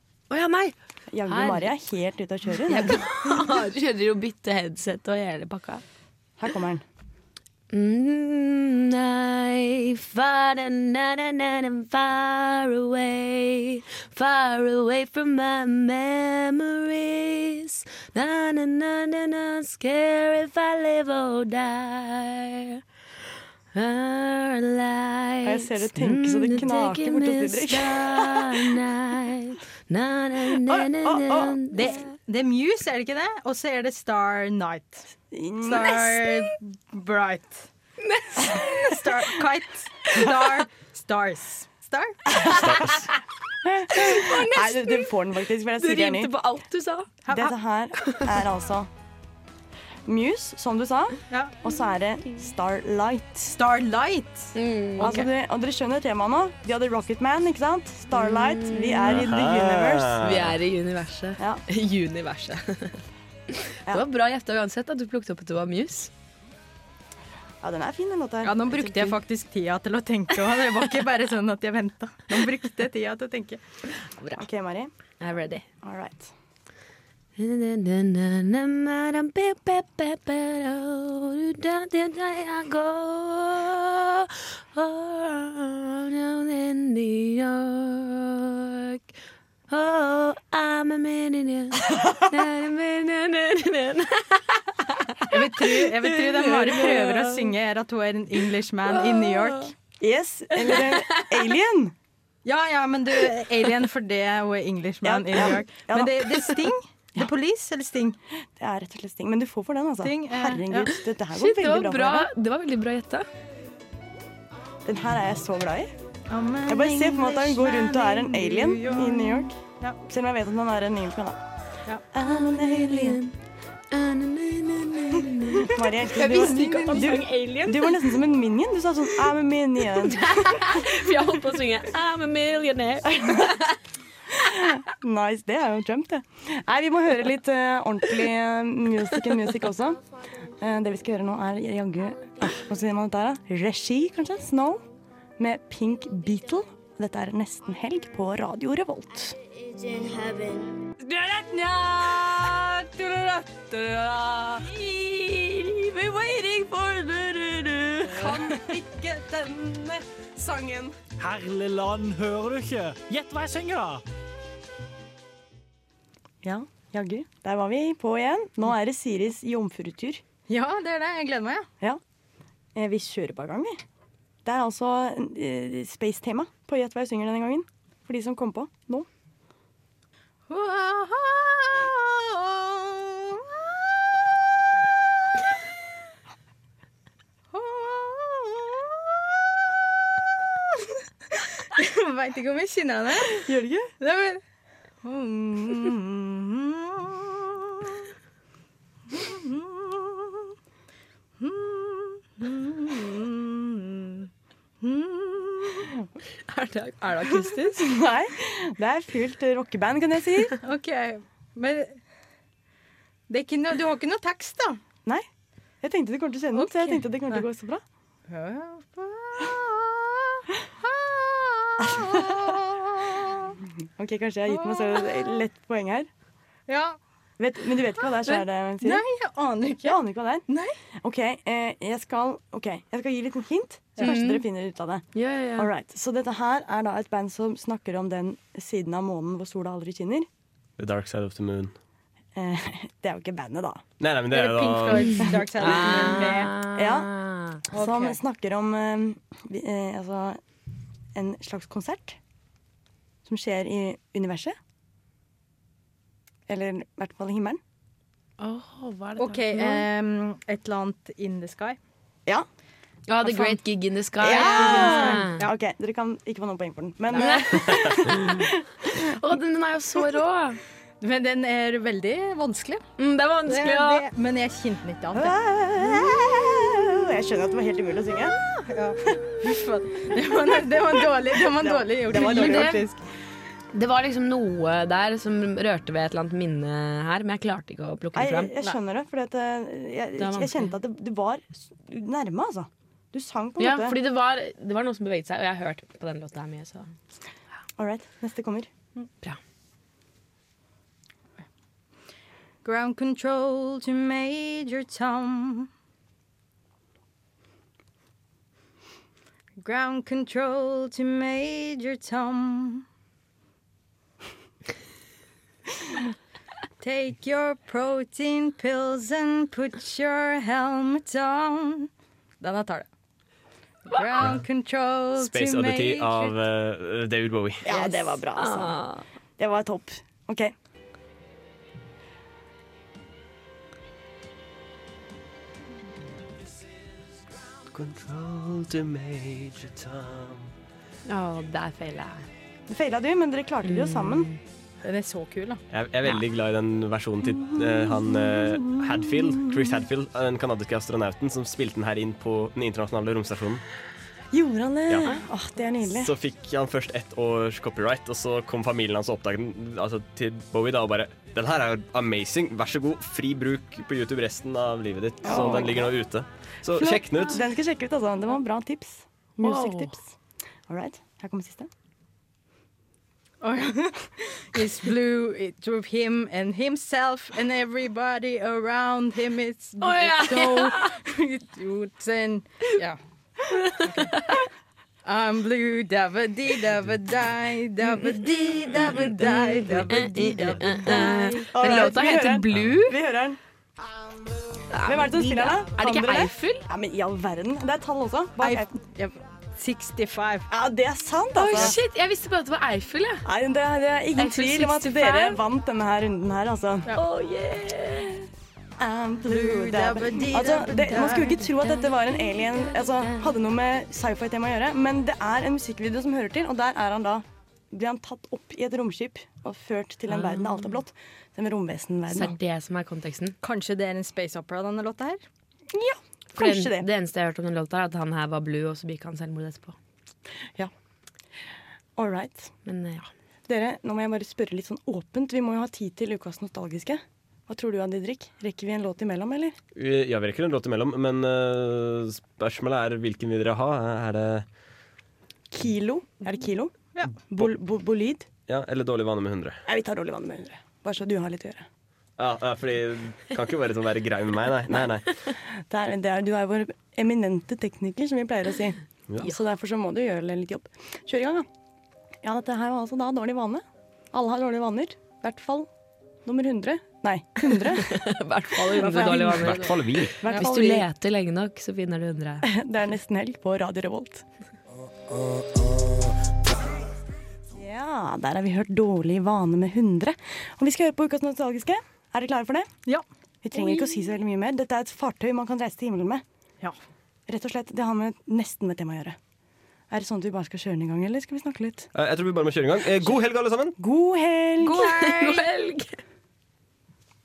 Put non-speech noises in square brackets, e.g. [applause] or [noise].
Å ja, nei. Jaggu Mari er helt ute å kjøre. Jeg kjører jo bytte headset og hele pakka. Her kommer den. Mm, I far, na, na, na, na, na, far away, far away from my memories. Na, na, na, na, na, scared if I live or die. Our lights, Jeg ser det tenke så det knaker borti Didrik. starnight. Na, na, na, na, na, Det, det er Muse, er det ikke det? Og så er det Star Night. Star Bright. [laughs] Star Kite. Star Stars. Star? Nei, du, du får den faktisk. For jeg Du rimte på alt du sa. Dette her er altså Muse, som du sa. Og så er det Starlight. Starlight? Altså, det, og dere skjønner temaet nå. De hadde Rocket Man, ikke sant? Starlight. Vi er i the universe. Vi er i universet. [laughs] Universet. [laughs] Det var bra gjetta uansett at du plukket opp at det var Muse. Ja, den er fin, den låta. Ja, nå brukte jeg faktisk tida til å tenke òg. Det var ikke bare sånn at jeg venta. Nå brukte jeg tida til å tenke. Bra. OK, Mari. Er ready. All right. I go down in New York. Oh, I'm a millionaire. Jeg vil tro, jeg vil tro de bare prøver å synge er at hun er en Englishman i New York. Yes, eller en alien. Ja, ja, men du, alien for det hun er Englishman Ja, i New. York. Men det, det Sting. The Police eller Sting? Det er rett og slett Sting. Men du får for den, altså. Sting, eh, Herregud, ja. dette her går Shit, veldig det bra. bra. Det var veldig bra gjetta. Den her er jeg så glad i. Jeg bare ser for meg at han går rundt og er en alien i New York. Selv om jeg vet at han er en engelskmann. da. I'm an alien. Mari, jeg Jeg visste ikke at han sang alien. Du var nesten som en minion. Du sa sånn I'm a minion. For [laughs] jeg holdt på å synge I'm a millionaire. [laughs] [laughs] Nice, det er jo Trump, det. Nei, vi må høre litt uh, ordentlig uh, music and music også. Uh, det vi skal høre nå, er jaggu ah, Hva sier man dette her, da? Regi, kanskje? Snow? Med Pink Beatle. Dette er Nesten helg på Radio Revolt. We're waiting for Kan ikke denne sangen. Herlig land, hører du ikke? Gjett hva jeg synger, da! Ja, jaggu. Der var vi på igjen. Nå er det Siris jomfrutur. Ja, det er det. Jeg gleder meg. Ja. ja. Vi kjører på gang, vi. Det er altså eh, space-tema på Gjett hva jeg synger denne gangen. For de som kom på nå. Jeg [laughs] veit ikke om jeg kjenner henne. Gjør du ikke? Nei, men... [laughs] Er det, er det akustisk? [laughs] Nei, det er fullt rockeband, kan jeg si. OK. Men det er ikke noe, du har ikke noe tekst, da? Nei. Jeg tenkte du kom til å kjenne den, så jeg tenkte det kom til å gå så bra. [laughs] Ok, kanskje jeg har gitt meg så lett poeng her. Ja. Vet, men du vet ikke hva det er, så er det Siri? Nei, jeg aner ikke. Jeg aner ikke hva det er? Nei. Ok, eh, jeg skal, ok, jeg skal gi litt hint, så kanskje kanskje dere finner ut av det. Ja, ja, ja. All. Så dette her er da et band som snakker om den siden av månen hvor sola aldri skinner. The Dark Side of the Moon. Eh, [laughs] det er jo ikke bandet, da. Nei, nei, men det er jo Pink Floyd's Dark Side of the Moon med Ja. Som okay. snakker om eh, eh, altså, en slags konsert som skjer i universet. Eller i hvert fall i himmelen. hva er det OK, um, et eller annet In the Sky. Ja. Ja, The Great Gig in the Sky. Ja! ja! OK, dere kan ikke få noen poeng for den. Men. [laughs] Å, den er jo så rå. Men den er veldig vanskelig. Mm, det er vanskelig, ja. Det- Men jeg kjente den ikke alt. jeg skjønner at det var helt umulig å synge. Ja. Det var, det var dårlig, det var dårlig gjort. Det var dårlig, faktisk. Det var liksom noe der som rørte ved et eller annet minne her, men jeg klarte ikke å plukke det fram. jeg, jeg skjønner det, for jeg, er jeg kjente at det, du var nærme, altså. Du sang på en Ja, måte. fordi det var, det var noe som beveget seg, og jeg har hørt på den låta her mye, så All right, neste kommer. bra. Ground control to Major Tom. Ground control to Major Tom. Take your protein pills and put your helmet on. Denne tar det. Ground control Space to Oddity Major av uh, David Bowie. Ja, det var bra, altså. Det var topp. OK. Control to Major Tom. Å, der feila jeg. Det feila du, men dere klarte det jo sammen. Den er så kul, da. Jeg jeg er veldig glad i den versjonen til eh, han eh, Hadfield, Chris Hadfield, den kanadiske astronauten som spilte den her inn på den internasjonale romstasjonen. Gjorde han det? Ja. Åh, det er nydelig. Så fikk han først ett års copyright, og så kom familien hans og oppdaget den altså, til Bowie da, og bare Den her er jo amazing, vær så god, fri bruk på YouTube resten av livet ditt. Så Oh. den ligger nå ute. Så Flott. sjekk den ut. Den skal sjekke ut, altså. Det var en bra tips. Music-tips. All right. Her kommer siste. Oh, [laughs] it's blue, it drove him and himself and everybody around him. It's Oh, yeah. so it's and yeah. Okay. I'm blue, dabba dee dabba die, dabba dee dabba die, dabba dee dabba die. All right, låta heter. Blue. Vi hører den. Hvem er det som spiller den? Er det ikke Eiffel? Ja, men i all verden. Det er tall også. Bak Eif- Eiffel. 65. Ja, det er sant, altså. Oh, shit, jeg visste bare at det var Eiffel, jeg. Nei, det, er- det er ingen Eiffel tvil om at dere vant denne her runden her, altså. Oh, yeah. I'm blue, Altså, det, man skulle ikke tro at dette var en alien Altså, hadde noe med sci-fi-tema å gjøre, men det er en musikkvideo som hører til, og der er han da blir han tatt opp i et romskip og ført til en verden der alt er blått. Så er det som er konteksten. Kanskje det er en space opera, denne låta her? Ja, For kanskje det, det. det eneste jeg har hørt om den låta, er at han her var blue, og så begikk han selvmord etterpå. All right. Men eh, ja. Dere, nå må jeg bare spørre litt sånn åpent. Vi må jo ha tid til Ukas nostalgiske. Hva tror du, Didrik? Rekker vi en låt imellom, eller? Ja, vi rekker en låt imellom, men uh, spørsmålet er hvilken vil dere ha? Er det Kilo? Er det Kilo? Ja. Bol bo bolid? ja, eller Dårlig vane med 100? Nei, vi tar Dårlig vane med 100. Bare så du har litt å gjøre. Ja, ja, fordi du kan ikke bare sånn være grei med meg, nei. nei, nei. [laughs] Det er, det er, du er vår eminente tekniker, som vi pleier å si. Ja. Så derfor så må du gjøre litt jobb. Kjør i gang, da. Ja, dette her var altså da dårlig vane. Alle har dårlige vaner. I hvert fall nummer 100. Nei, 100. [laughs] I hvert fall I hvert 100 dårlige vaner. hvert fall vi. hvert Hvis du vi. leter lenge nok, så finner du 100. [laughs] Det er nesten helg på Radio Revolt. Ja, der har vi hørt 'Dårlig vane med 100'. Og vi skal høre på Ukas nostalgiske. Er dere klare for det? Ja. Vi trenger ikke å si så veldig mye mer. Dette er et fartøy man kan reise til himmelen med. Ja. Rett og slett, Det har med nesten med tema å gjøre. Er det sånn at vi bare skal kjøre den i gang, eller skal vi snakke litt? Eh, Jeg tror vi bare må kjøre i gang. Eh, God helg, alle sammen. God helg! God helg!